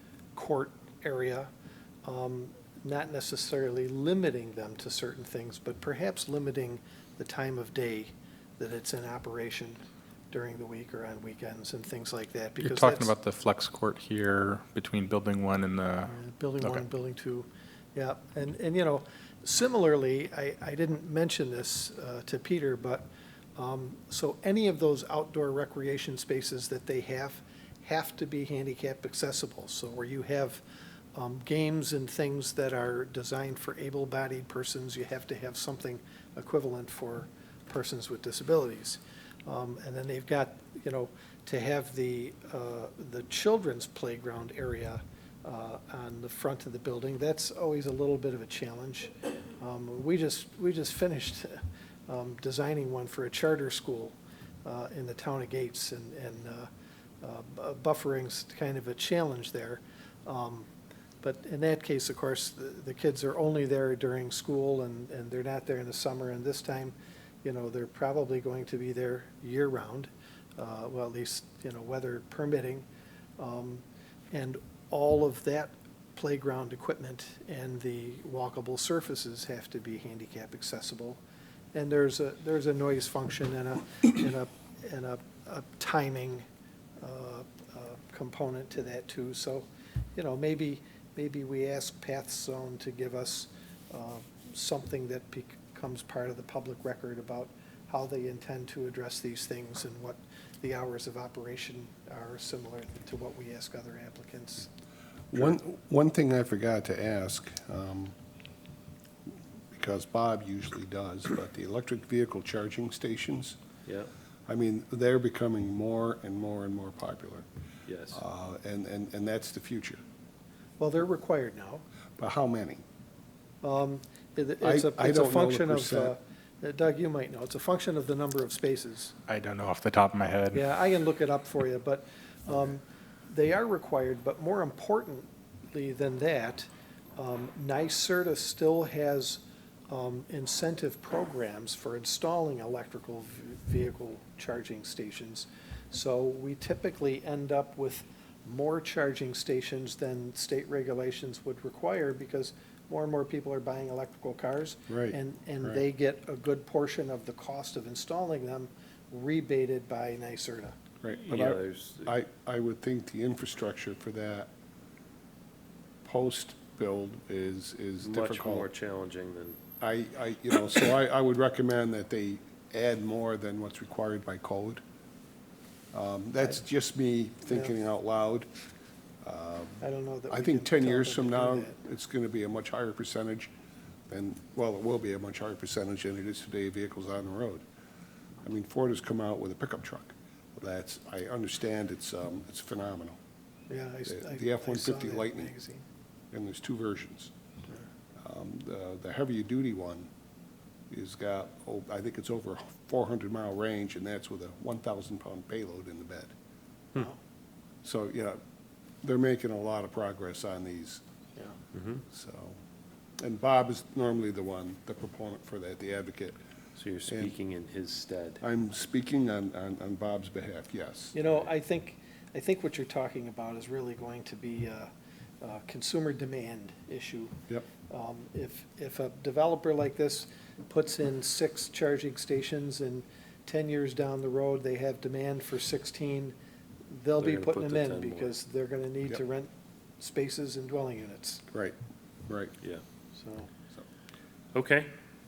court area. Um, Not necessarily limiting them to certain things, but perhaps limiting the time of day that it's in operation during the week or on weekends and things like that. You're because talking that's- about the flex court here between building one and the, yeah, Building one Okay. and building two, yeah. And, and, you know, similarly, I, I didn't mention this uh, to Peter, but, um, so any of those outdoor recreation spaces that they have, have to be handicap accessible. So where you have um, games and things that are designed for able-bodied persons, you have to have something equivalent for persons with disabilities. Um, And then they've got, you know, to have the, uh, the children's playground area uh, on the front of the building, that's always a little bit of a challenge. Um, We just, we just finished um, designing one for a charter school uh, in the town of Gates, and, and uh, uh, bu- buffering's kind of a challenge there. Um, But in that case, of course, the, the kids are only there during school, and, and they're not there in the summer, and this time, you know, they're probably going to be there year-round, uh, well, at least, you know, weather permitting. Um, And all of that playground equipment and the walkable surfaces have to be handicap accessible. And there's a, there's a noise function and a, and a, and a, a timing uh, uh, component to that too. So, you know, maybe, maybe we ask Path Zone to give us uh, something that becomes part of the public record about how they intend to address these things and what the hours of operation are similar to what we ask other applicants. One, one thing I forgot to ask, um, because Bob usually does, but the electric vehicle charging stations, Yeah, I mean, they're becoming more and more and more popular. yes. Uh, And, and, and that's the future. Well, they're required now. But how many? Um, it- I- It's a, I it's a don't know the function of, uh, percent. Doug, you might know, it's a function of the number of spaces. I don't know off the top of my head. Yeah, I can look it up for you, but um, they are required, but more importantly than that, um, NYSERDA still has um, incentive programs for installing electrical v- vehicle charging stations. So we typically end up with more charging stations than state regulations would require because more and more people are buying electrical cars. Right, And, and right. they get a good portion of the cost of installing them rebated by NYSERDA. Right. But Yeah, I, there's, I, I would think the infrastructure for that post-build is, is much more difficult. challenging than, I, I, you know, so I, I would recommend that they add more than what's required by code. Um, That's just me thinking out loud. I don't know that. I we think can 10 tell years them from to do now, that. it's going to be a much higher percentage than, well, it will be a much higher percentage than it is today of vehicles on the road. I mean, Ford has come out with a pickup truck. That's, I understand it's, um, it's phenomenal. Yeah. I s- the- I- the I F-150 saw that in the Lightning. magazine. and there's two versions. Um, The the heavier-duty one is got, oh, I think it's over 400-mile range, and that's with a 1,000-pound payload in the bed. Wow. So, yeah, they're making a lot of progress on these, Yeah. so. And Bob is normally the one, the proponent for that, the advocate. so you're speaking in his stead. I'm speaking on on on Bob's behalf, yes. You know, I think, I think what you're talking about is really going to be a, a consumer demand issue. Yep, Um, If, if a developer like this puts in six charging stations and 10 years down the road, they have demand for 16, they'll be They're putting gonna them put the in 10 more. because they're going to need to Yep. rent spaces and dwelling units, right, right. Yeah. so. Okay,